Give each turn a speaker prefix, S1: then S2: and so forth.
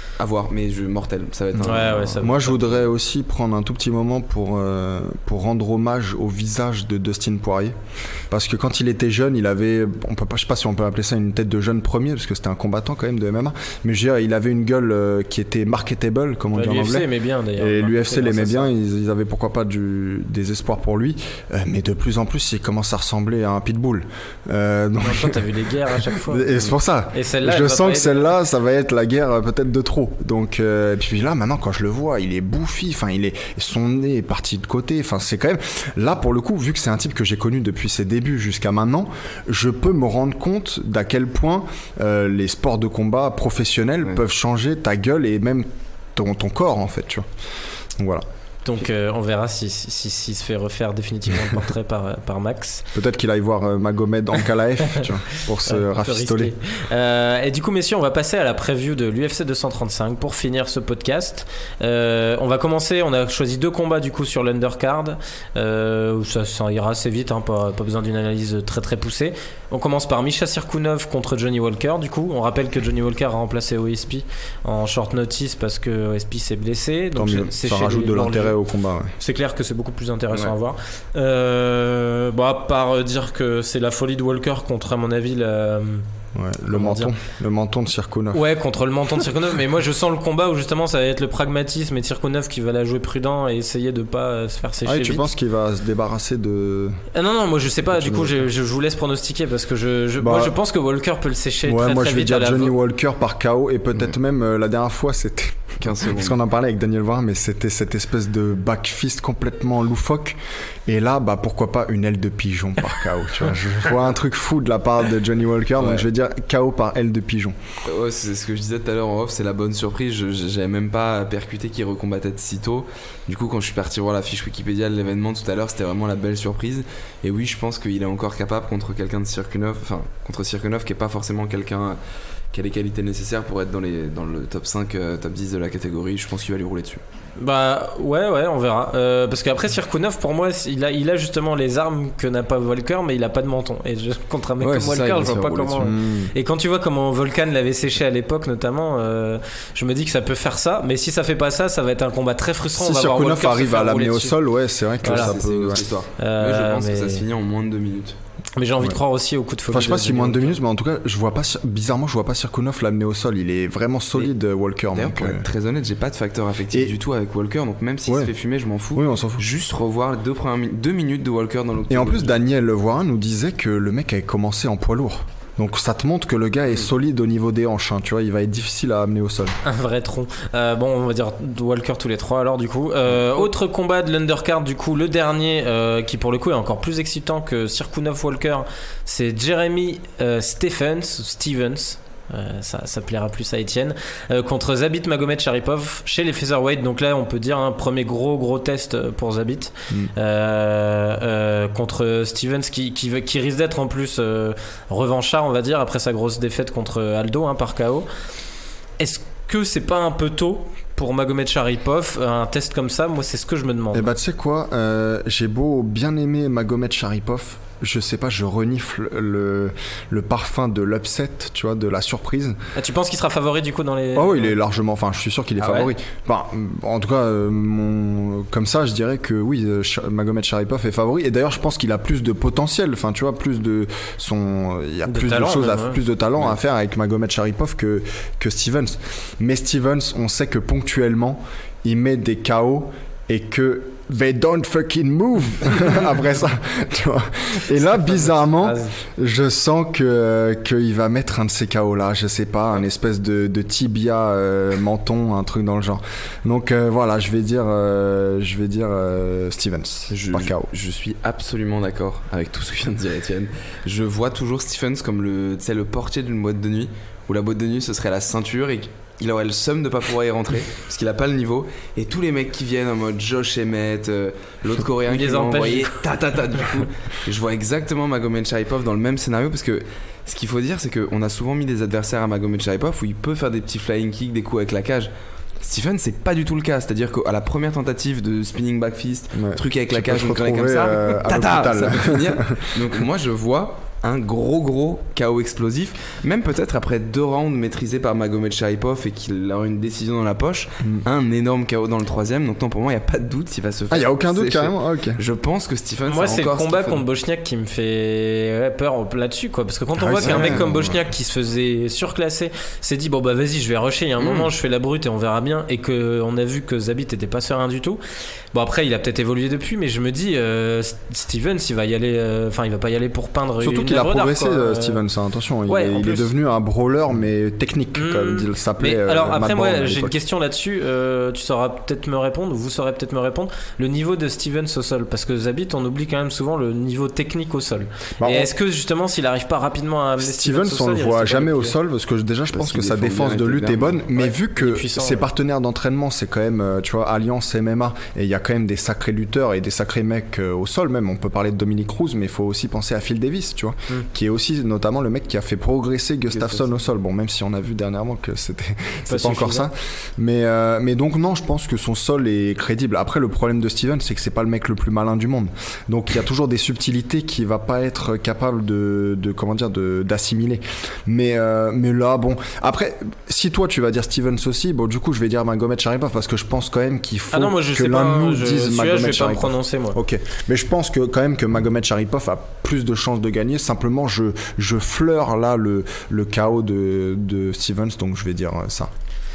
S1: à
S2: voir. Mais je, mortel, ça va être un-
S1: Ouais, ouais, ça-
S3: Moi, je voudrais aussi prendre un tout petit moment pour, euh, pour rendre hommage au visage de Dustin Poirier. Parce que quand il était jeune, il avait, on peut pas, je sais pas si on peut appeler ça une tête de jeune premier, parce que c'était un combattant quand même de MMA. Mais je veux dire, il avait une gueule euh, qui était marketable, comme on
S1: Bah,
S3: dit en
S1: l'UFC
S3: anglais.
S1: aimait bien d'ailleurs
S3: Et l'UFC l'aimait bien, ils, ils avaient pourquoi pas du, des espoirs pour lui. Euh, mais de plus en plus, il commence à ressembler à un pitbull. Euh, donc-
S1: t'as vu les guerres à chaque fois.
S3: et c'est pour ça.
S1: Et
S3: je sens que celle-là, ça va être la guerre peut-être de trop. Donc, euh, et puis là, maintenant, quand je le vois, il est bouffi. Enfin, il est, son nez est parti de côté. Enfin, c'est quand même. Là, pour le coup, vu que c'est un type que j'ai connu depuis ses débuts jusqu'à maintenant, je peux me rendre compte d'à quel point euh, les sports de combat professionnels
S2: Ouais.
S3: peuvent changer ta gueule et même ton, ton corps, en fait, tu vois. Donc voilà.
S1: Donc euh, on verra si, si, si- s'il se fait refaire définitivement le portrait par, par Max.
S3: Peut-être qu'il aille voir euh, Magomed en Kalaef, tu vois, pour se
S1: peu
S3: rafistoler.
S1: Euh, et du coup, messieurs, on va passer à la preview de l'UFC 235 pour finir ce podcast. Euh, on va commencer. On a choisi deux combats du coup sur l'undercard. Euh, ça, ça ira assez vite, hein, pas, pas besoin d'une analyse très très poussée. On commence par Misha Sirkunov contre Johnny Walker. Du coup, on rappelle que Johnny Walker a remplacé OSP en short notice parce que OSP s'est blessé. Donc
S3: Ça rajoute de l'intérêt au combat. ouais.
S1: C'est clair que c'est beaucoup plus intéressant
S2: Ouais.
S1: à voir. Euh, bon, à part dire que c'est la folie de Walker contre, à mon avis, la...
S3: Ouais, le menton,
S1: dire
S3: le menton de Sirkunov.
S1: Ouais, contre le menton de Tsirkonov. mais moi, je sens le combat où justement ça va être le pragmatisme et Tsirkonov qui va la jouer prudent et essayer de pas euh, se faire sécher.
S3: Ah, et tu
S1: vite.
S3: penses qu'il va se débarrasser de.
S1: Ah non, non, moi je sais pas. Du coup, je, je vous laisse pronostiquer parce que je, je-
S3: Bah,
S1: moi je pense que Walker peut le sécher
S3: Ouais,
S1: très
S3: moi
S1: très
S3: je vais
S1: vite
S3: dire Johnny Walker par KO et peut-être même euh, la dernière fois c'était
S2: 15 secondes.
S3: parce qu'on en parlait avec Daniel Varun mais c'était cette espèce de back fist complètement loufoque et là bah pourquoi pas une aile de pigeon par KO tu vois je vois un truc fou de la part de Johnny Walker donc je vais dire KO par aile de pigeon
S2: Ouais, c'est ce que je disais tout à l'heure en off, c'est la bonne surprise. J'avais même pas percuté qu'il recombattait de si tôt. Du coup, quand je suis parti voir la fiche Wikipédia de l'événement tout à l'heure, c'était vraiment la belle surprise. Et oui, je pense qu'il est encore capable contre quelqu'un de Sirkunov, enfin, contre Sirkunov qui est pas forcément quelqu'un qui a les qualités nécessaires pour être dans, dans le top 5, euh, top 10 de la catégorie. Je pense qu'il va lui rouler dessus.
S1: Bah ouais, ouais, on verra. Euh, parce qu'après Sirkunov, pour moi, il a, il a justement les armes que n'a pas Volker, mais il a pas de menton. Et je, contre un mec
S2: Ouais,
S1: comme
S2: ça,
S1: Volker,
S2: va
S1: je vois pas comment.
S2: dessus.
S3: Hmm.
S1: Et quand tu vois comment Volkan l'avait séché à l'époque, notamment, euh, je me dis que ça peut faire ça. Mais si ça fait pas ça, ça va être un combat très frustrant.
S3: si Sirkunov arrive à l'amener au sol ouais c'est vrai que
S1: Voilà.
S3: ça peut ouais.
S2: histoire.
S1: Euh,
S2: mais je pense
S1: mais-
S2: que ça se finit en moins de 2 minutes.
S1: Mais j'ai envie de croire aussi au coup de folie.
S3: Enfin, je sais pas si moins de deux
S1: Walker.
S3: minutes, mais en tout cas, je vois pas, bizarrement, je vois pas Sirkunov l'amener au sol. Il est vraiment solide, Walker.
S2: D'ailleurs,
S3: donc,
S2: pour
S3: euh,
S2: être très honnête, j'ai pas de facteur affectif
S3: Et-
S2: du tout avec Walker, donc même s'il
S3: Ouais.
S2: se fait fumer, je m'en fous.
S3: Oui, on s'en fout.
S2: Juste revoir les deux, premières mi- deux minutes de Walker dans l'octogone.
S3: Et en plus, Daniel Levoirin nous disait que le mec avait commencé en poids lourd. Donc ça te montre que le gars est solide au niveau des hanches. hein, tu vois, il va être difficile à amener au sol.
S1: Un vrai tronc. Euh, bon, on va dire Walker tous les trois alors du coup. Euh, autre combat de l'undercard du coup, le dernier euh, qui pour le coup est encore plus excitant que Sirkunov Walker, c'est Jeremy Stephens, Stevens. Euh, ça, ça plaira plus à Etienne euh, contre Zabit Magomed Sharipov chez les featherweight donc là on peut dire un premier gros gros test pour Zabit
S3: Mm.
S1: Euh, euh, contre Stevens qui, qui, va- qui risque d'être en plus euh, revanchard on va dire après sa grosse défaite contre Aldo hein, par KO est-ce que c'est pas un peu tôt pour Magomed Sharipov, un test comme ça, moi c'est ce que je me demande.
S3: Et bah tu sais quoi, euh, j'ai beau bien aimer Magomed Sharipov, je sais pas, je renifle le, le parfum de l'upset, tu vois, de la surprise.
S1: Ah, tu penses qu'il sera favori du coup dans les.
S3: Oh, il est largement, enfin, je suis sûr qu'il est
S1: Ah
S3: favori. Enfin, en tout cas, euh, mon, comme ça, je dirais que oui, euh, Magomed Sharipov est favori. Et d'ailleurs, je pense qu'il a plus de potentiel. Enfin, tu vois, plus de son, il y a
S1: De
S3: plus
S1: talent,
S3: de choses, à,
S1: ouais.
S3: plus de talent à faire avec Magomed Sharipov que que Stevens. Mais Stevens, on sait que ponctuellement, il met des KO et que they don't fucking move après ça, tu vois. Et là, bizarrement. Je sens que qu'il va mettre un de ces KO là, je sais pas, un espèce de, de tibia euh, menton, un truc dans le genre. Donc euh, voilà, je vais dire, euh, je vais dire Stevens,
S2: Je,
S3: pas KO.
S2: je suis absolument d'accord avec tout ce que vient de dire Étienne. Je vois toujours Stephens comme le, le portier d'une boîte de nuit, où la boîte de nuit ce serait la ceinture et il aurait le seum de pas pouvoir y rentrer parce qu'il a pas le niveau. Et tous les mecs qui viennent en mode Josh Emmett, euh, l'autre coréen qui
S1: les
S2: envoyé, ta ta ta du coup. Je vois exactement Magomed Sharipov dans le même scénario parce que ce qu'il faut dire c'est qu'on a souvent mis des adversaires à Magomed Sharipov où il peut faire des petits flying kicks, des coups avec la cage. Stephen, c'est pas du tout le cas. C'est-à-dire qu'à la première tentative de spinning back fist,
S3: Ouais.
S2: truc avec la cage, connerie comme ça,
S3: euh,
S2: tata, ça peut finir. Donc moi je vois un gros gros chaos explosif, même peut-être après deux rounds maîtrisés par Magomed Sharipov et qu'il aura une décision dans la poche,
S3: Mm.
S2: un énorme chaos dans le troisième. Donc non pour moi il y a pas de doute s'il va se faire.
S3: Ah, il y a aucun doute
S2: sécher.
S3: carrément. Ah, ok.
S2: Je pense que Stephen.
S1: Moi,
S2: c'est
S1: le combat
S2: Stephen.
S1: contre Bochniak qui me fait peur là-dessus, quoi. Parce que quand on
S3: Ah
S1: voit qu'un mec comme
S3: ouais.
S1: Bochniak qui se faisait surclasser s'est dit bon bah vas-y, je vais rusher. Il y a un
S2: Mm.
S1: moment, je fais la brute et on verra bien. Et que on a vu que Zabit était pas serein du tout. Bon après, il a peut-être évolué depuis, mais je me dis euh, Stevens, il va y aller. euh, Enfin, il va pas y aller pour peindre.
S3: Surtout
S1: une
S3: qu'il a progressé,
S1: quoi.
S3: euh, Stevens. hein, Attention, il,
S1: Ouais,
S3: est, il devenu un brawler mais technique,
S1: Mm.
S3: comme il s'appelait. Euh,
S1: alors après moi j'ai une question là-dessus, euh, tu sauras peut-être me répondre, ou vous saurez peut-être me répondre, le niveau de Stevens au sol, parce que Zabit on oublie quand même souvent le niveau technique au sol.
S3: Bah,
S1: Et
S3: on-
S1: est-ce que justement s'il arrive pas rapidement à amener
S3: Stevens,
S1: au
S3: on le voit jamais au sol parce que déjà je pense que sa défense de lutte est bonne, mais vu que ses partenaires d'entraînement c'est quand même, euh, tu vois, Alliance MMA et il y a quand même des sacrés lutteurs et des sacrés mecs euh, au sol même. On peut parler de Dominique Cruz, mais il faut aussi penser à Phil Davis, tu vois,
S1: Mm.
S3: qui est aussi notamment le mec qui a fait progresser Gustafsson au sol. Bon, même si on a vu dernièrement que c'était
S1: Pas
S3: pas encore ça, mais euh, mais donc non, je pense que son sol est crédible. Après, le problème de Steven, c'est que c'est pas le mec le plus malin du monde. Donc il y a toujours des subtilités qu'il va pas être capable de, de comment dire d'assimiler. Mais euh, mais là bon après si toi tu vas dire Stevens aussi bon du coup je vais dire Magomed Sharipov parce que je pense quand même qu'il faut
S1: Ah non moi je
S3: que
S1: sais
S3: l'un
S1: pas,
S3: de nous
S1: je,
S3: dise
S1: celui-là, je vais
S3: Magomed
S1: pas me
S3: Sharipov.
S1: prononcer moi.
S3: Ok, mais je pense que quand même que Magomed Sharipov a plus de chances de gagner. Simplement, je, je fleure là le, le chaos de, de Stevens, donc je vais dire ça.